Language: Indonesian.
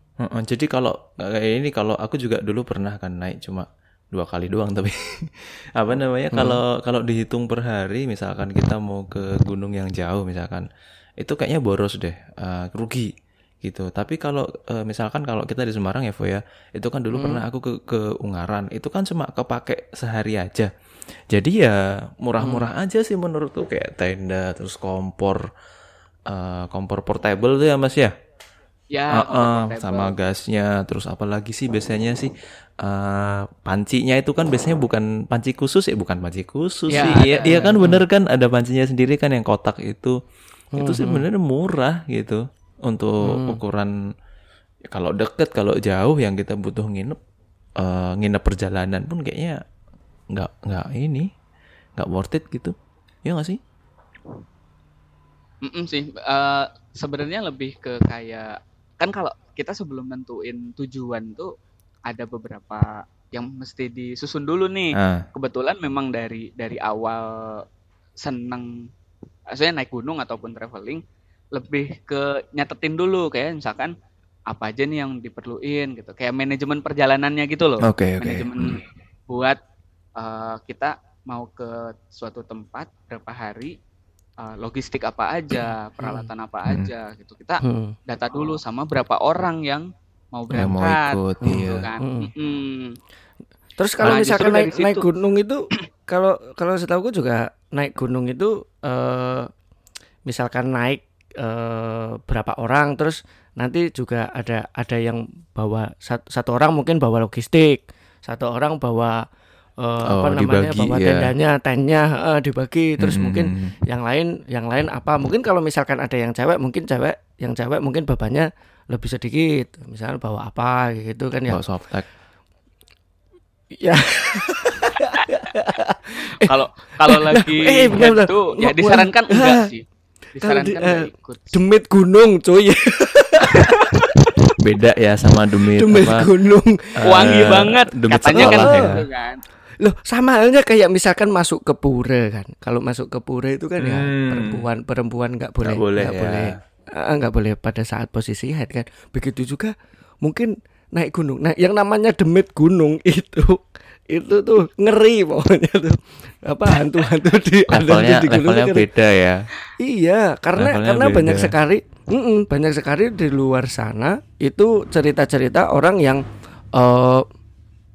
Heeh, jadi kalau kayak ini kalau aku juga dulu pernah kan naik cuma dua kali doang tapi apa namanya kalau kalau dihitung per hari misalkan kita mau ke gunung yang jauh misalkan itu kayaknya boros deh eh, rugi gitu. Tapi kalau eh, misalkan kalau kita di Semarang ya Vo ya itu kan dulu pernah aku ke ke Ungaran itu kan cuma kepake sehari aja. Jadi ya murah-murah aja sih menurutku kayak tenda terus kompor eh, kompor portable tuh ya Mas ya? Ya, ah, portable. sama gasnya terus apa lagi sih biasanya sih eh pancinya itu kan biasanya bukan panci khusus ya bukan panci khusus Ya, sih. iya iya kan bener kan ada pancinya sendiri kan yang kotak itu. Itu Hmm, sih sebenarnya murah gitu untuk ukuran ya kalau deket kalau jauh yang kita butuh nginep eh nginep perjalanan pun kayaknya nggak nggak ini nggak worth it gitu. Ya nggak sih? Mm-mm sih, eh, sebenarnya lebih ke kayak kan kalau kita sebelum nentuin tujuan tuh ada beberapa yang mesti disusun dulu nih. ah. Kebetulan memang dari dari awal seneng, maksudnya naik gunung ataupun traveling lebih ke nyatetin dulu kayak misalkan apa aja nih yang diperluin gitu, kayak manajemen perjalanannya gitu loh. oke oke Manajemen buat eh, kita mau ke suatu tempat berapa hari, eh, logistik apa aja, peralatan apa Hmm. aja gitu. Kita hmm, data dulu sama berapa orang yang mau Yang mau berangkat ikut, gitu iya. kan. Hmm. Mm-mm. Terus kalau Nah, misalkan naik naik gunung itu kalau kalau setahuku juga naik gunung itu eh misalkan naik eh berapa orang terus nanti juga ada ada yang bawa satu, satu orang mungkin bawa logistik, satu orang bawa eh, apa Oh, namanya dibagi, bawa ya. tendanya, tentnya eh, dibagi terus Mm-mm. mungkin yang lain yang lain apa mungkin kalau misalkan ada yang cewek mungkin cewek yang cewek mungkin bebannya lebih sedikit misalnya bawa apa gitu kan ya ya Kalau kalau lagi eh, bentar, bentar. itu ya disarankan enggak sih. Kalau Disarankan di- eh, ikut. demit gunung cuy Beda ya sama demit, demit apa, gunung eh, Wangi banget demit katanya kan ya. gitu kan. loh sama halnya kayak misalkan masuk ke pura kan kalau masuk ke pura itu kan ya Hmm. perempuan perempuan nggak boleh Nggak boleh, nggak ya. boleh nggak boleh pada saat posisi head kan begitu juga mungkin naik gunung nah yang namanya demit gunung itu itu tuh ngeri pokoknya tuh apa hantu-hantu di ada Levelnya di gunung levelnya ngeri. beda ya. Iya, karena Levelnya karena beda. banyak sekali, mm-mm, banyak sekali di luar sana itu cerita-cerita orang yang eh